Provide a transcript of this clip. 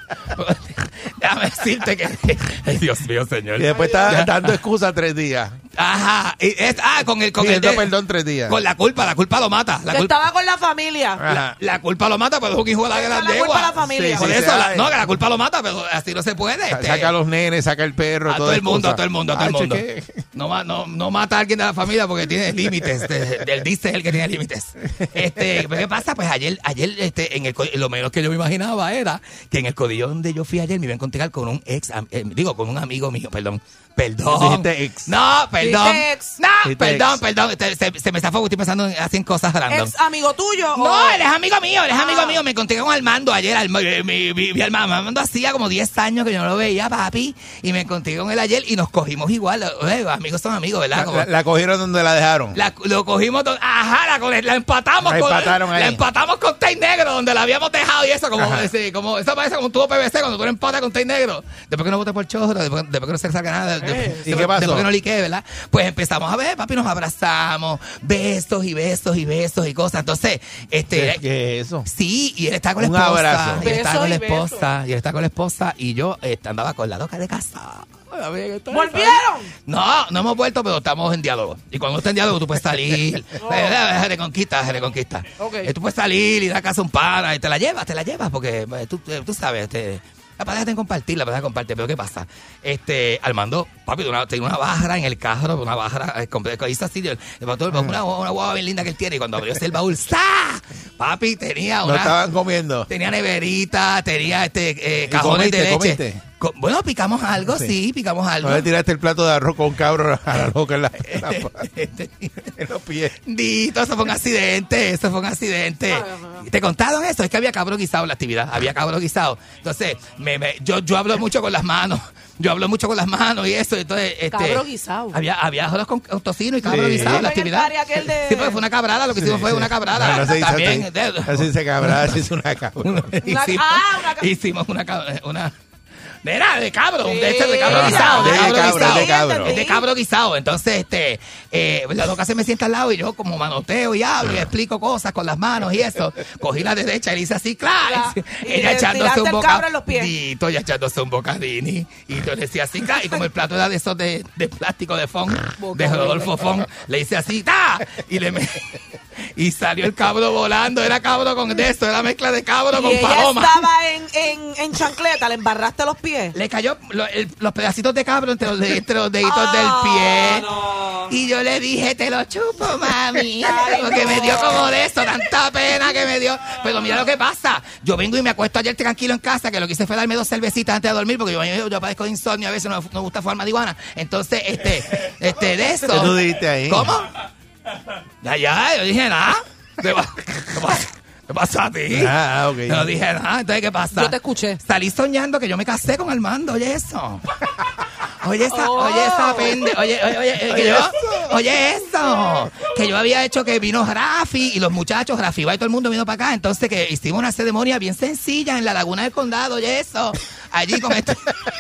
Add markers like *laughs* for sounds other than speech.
Déjame decirte que. Ay, Dios mío, señor. Y después está dando excusa tres días. Ajá. y es- ah, con el. Con el Pidiendo de- perdón tres días. Con la culpa, la culpa lo mata. La que culpa. estaba con la familia. La, la culpa lo mata, pero es un hijo de la Esa es la gran culpa yegua. de la familia. Sí, Por sí, eso, se la- da- no, que la culpa lo mata, pero así no se puede. Sa- este. Saca a los nenes, saca el perro, A todo el mundo, excusa. a todo el mundo, a todo el Ay, mundo. Ah, cheque. No, ma- no, no mata a alguien de la familia porque tiene límites. de- Del dice es el que tiene límites. Este, pero ¿Qué pasa? Pues ayer, ayer este, en el, co- lo menos que yo me imaginaba era que en el codillo donde yo fui ayer me iba a encontrar con un ex, am- eh, digo, con un amigo mío, perdón. Perdón. Dijiste ex. No, perdón. Dijiste ex. No, Dijiste perdón, ex. perdón. Este, Se, se me zafó, estoy pensando en, así en cosas random. ¿Ex amigo tuyo? o- No, él es amigo mío, él es amigo Ah. mío. Me encontré con Armando ayer. Arma- eh, Mi, mi- mi hermano Armando hacía como 10 años que yo no lo veía, papi. Y me encontré con él ayer y nos cogimos igual. Eh, amigos son amigos, ¿verdad? La, Como- la- la cogieron donde la dejaron. la- lo cogimos, do- ajá, la, co- la empatamos La con empataron ahí. la empatamos con Tay Negro, donde la habíamos dejado y eso, como, Ajá. ese, como eso parece como un tubo PVC cuando tú lo empatas con Tay Negro. Después que no voté por chorro, después, después que no se saca nada, de- de- ¿y qué pasó? después que no liqué, ¿verdad? Pues empezamos a ver, papi, nos abrazamos, besos y besos y besos y cosas. Entonces, este, ¿Qué, qué es eso? Sí, y él está con la Un esposa. abrazo. Y él está Beso con la y beso. esposa. Y él está con la esposa. Y yo eh, andaba con la loca de casa. ¿Volvieron? No, no hemos vuelto, pero estamos en diálogo. Y cuando está en diálogo, tú puedes salir. *laughs* *laughs* Se reconquista, se reconquista. Ok. Eh, Tú puedes salir y dar casa a un pana y te la llevas, te la llevas, porque eh, tú, eh, tú sabes, te, la pareja en compartir, la pareja en compartir. Pero ¿qué pasa? Este, Armando, papi, una, tenía una barra en el carro, una barra, eh, comple- hizo así, el- el- Ah. una, una guagua bien linda que él tiene. Y cuando abrió ese el baúl, ¡sa! Papi, tenía No una... estaban comiendo. Tenía neverita, tenía este eh, ¿Y cajones de comiste, leche. comiste? Co- bueno, picamos algo, Sí. sí, picamos algo. Eh, No le tiraste el plato de arroz con cabro a la loca en, la- en la- en los pies. Dito, eso fue un accidente, eso fue un accidente. ¿Te contaron eso? Es que había cabro guisado en la actividad, había cabro guisado. Entonces, me- me- yo, yo hablo mucho con las manos, yo hablo mucho con las manos y eso. Entonces, este, Cabro guisado. Había, había arroz con, con tocino y cabro Sí. guisado en la Fue en el actividad. party aquel de- Sí, porque fue una cabrada, lo que hicimos fue una cabrada. No, no se dice También, eh, así. de- No se dice cabrada, se dice una *laughs* cabra. Una- hicimos, ah, una ca- hicimos una cab- una Mira, de cabro, Sí. de este de cabro Ajá, guisado, de de cabro cabro, guisado. de cabro. Es de cabro guisado. Entonces, este, eh, la loca se me sienta al lado y yo como manoteo y hablo y explico cosas con las manos y eso. Cogí la derecha y le hice así, *laughs* claro. Y Ella le echándose tiraste un el bocado. cabro en los pies. Dito, ella echándose un bocadini. Y yo le decía así, claro. Y como el plato era de esos de, de plástico de Fon, de Rodolfo Fon, le hice así, ¡ta! Y le me- *laughs* y salió el cabro volando, era cabro con de eso, era mezcla de cabro Y con ella paloma. estaba en, en, en chancleta, le embarraste los pies. Le cayó lo- el- los pedacitos de cabro entre los, de- entre los deditos Ah, del pie. Y yo le dije, te lo chupo, mami. Porque me dio como de eso, tanta pena que me dio. Pero mira lo que pasa. Yo vengo y me acuesto ayer tranquilo en casa, que lo que hice fue darme dos cervecitas antes de dormir, porque yo, yo, yo padezco de insomnio, a veces no, no me gusta fumar marihuana. Entonces, este, este, de eso. ¿Qué tú dijiste ahí? ¿Cómo? Ya, ya, yo dije nada. ¿Qué pa- qué pasa- qué pasó a ti? Ah, ok. Yo no dije nada, entonces ¿qué pasa? Yo te escuché. Salí soñando que yo me casé con Armando, oye eso. Oye esa, oye esa pende, oye, oye, oye, eh, que Oye yo- eso. oye eso, que yo había hecho que vino Rafi y los muchachos, Rafi va y todo el mundo vino para acá, entonces que hicimos una ceremonia bien sencilla en la Laguna del Condado, oye eso, allí con este,